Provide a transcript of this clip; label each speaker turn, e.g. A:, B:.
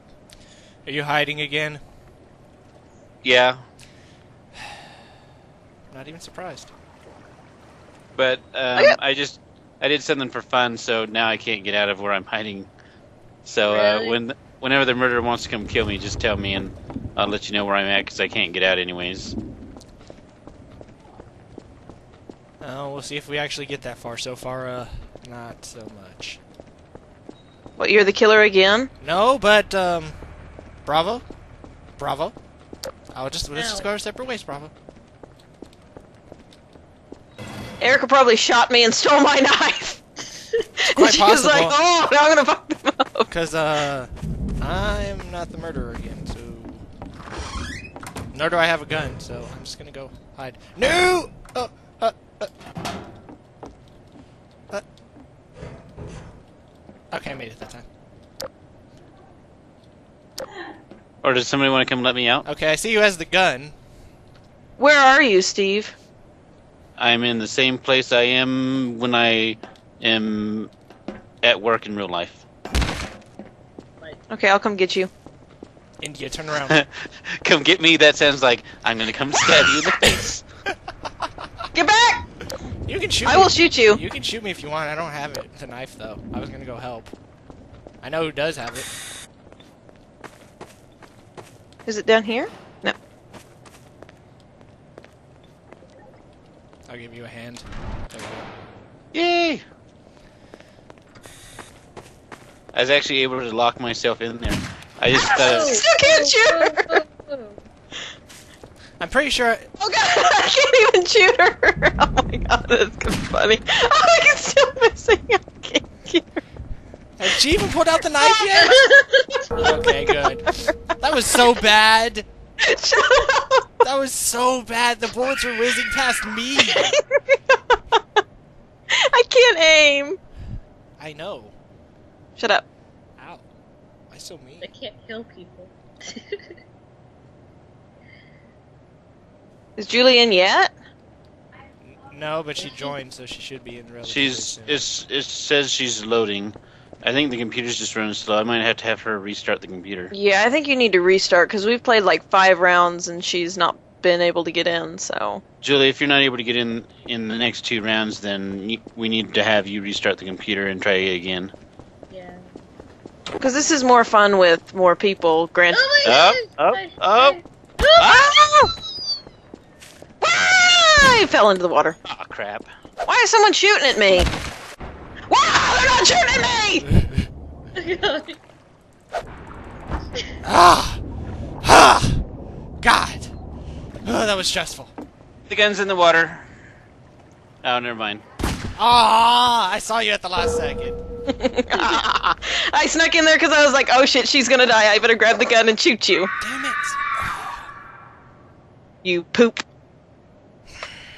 A: Are you hiding again?
B: Yeah,
A: Not even surprised.
B: but um,
C: Okay.
B: I just I did something for fun, so now I can't get out of where I'm hiding. So uh, when whenever the murderer wants to come kill me, just tell me and I'll let you know where I'm at because I can't get out anyways.
A: Oh, we'll see if we actually get that far. So far, uh, not so much.
C: What? You're the killer again?
A: No, but um, bravo, bravo. I'll just let's just go our separate ways, bravo.
C: Erica probably shot me and stole my knife.
A: quite
C: she was like, "Oh, now I'm gonna fuck them up."
A: Cause uh, I am not the murderer again, so nor do I have a gun. So I'm just gonna go hide. No. Uh, uh, uh. Uh. Okay, I made it that time.
B: Or does somebody want to come let me out?
A: Okay, I see you as the gun.
C: Where are you, Steve?
B: I'm in the same place I am when I am at work in real life.
C: Okay, I'll come get you.
A: India, turn around.
B: come get me. That sounds like I'm gonna come stab you in the face.
C: Get back!
A: You can shoot.
C: I
A: me.
C: will shoot you.
A: You can shoot me if you want. I don't have it. The knife, though. I was gonna go help. I know who does have it.
C: Is it down here? No.
A: I'll give you a hand. There we go.
B: Yay! I was actually able to lock myself in there. I just uh,
C: Still can't shoot her!
A: I'm pretty sure.
C: Oh god, I can't even shoot her! Oh my god, that's kind funny. Oh, I can still missing. I can't shoot her.
A: Has she even pulled out the knife yet? Oh okay, good. That was so bad.
C: Shut up!
A: That was so bad. The bullets were whizzing past me.
C: I can't aim.
A: I know.
C: Shut up.
A: Ow. Why so mean?
D: I can't kill people.
C: Is Julie in yet?
A: No, but she joined, so she should be in relatively
B: she's
A: soon.
B: it's it says she's loading. I think the computer's just running slow. I might have to have her restart the computer.
C: Yeah, I think you need to restart because we've played like five rounds and she's not been able to get in. So
B: Julie, if you're not able to get in in the next two rounds, then y- we need to have you restart the computer and try it again.
D: yeah.
C: Because this is more fun with more people. Grant.
D: Oh my god!
B: up,
D: I-
B: up.
D: I-
B: Ah!
C: I fell into the water.
B: Oh crap.
C: Why is someone shooting at me? Wow, they're not shooting at me!
A: Ah! Ah! God! Oh, that was stressful.
B: The gun's in the water. Oh, never mind.
A: Ah! I saw you at the last second.
C: I snuck in there because I was like, oh shit, she's gonna die. I better grab the gun and shoot you.
A: Damn it!
C: You poop.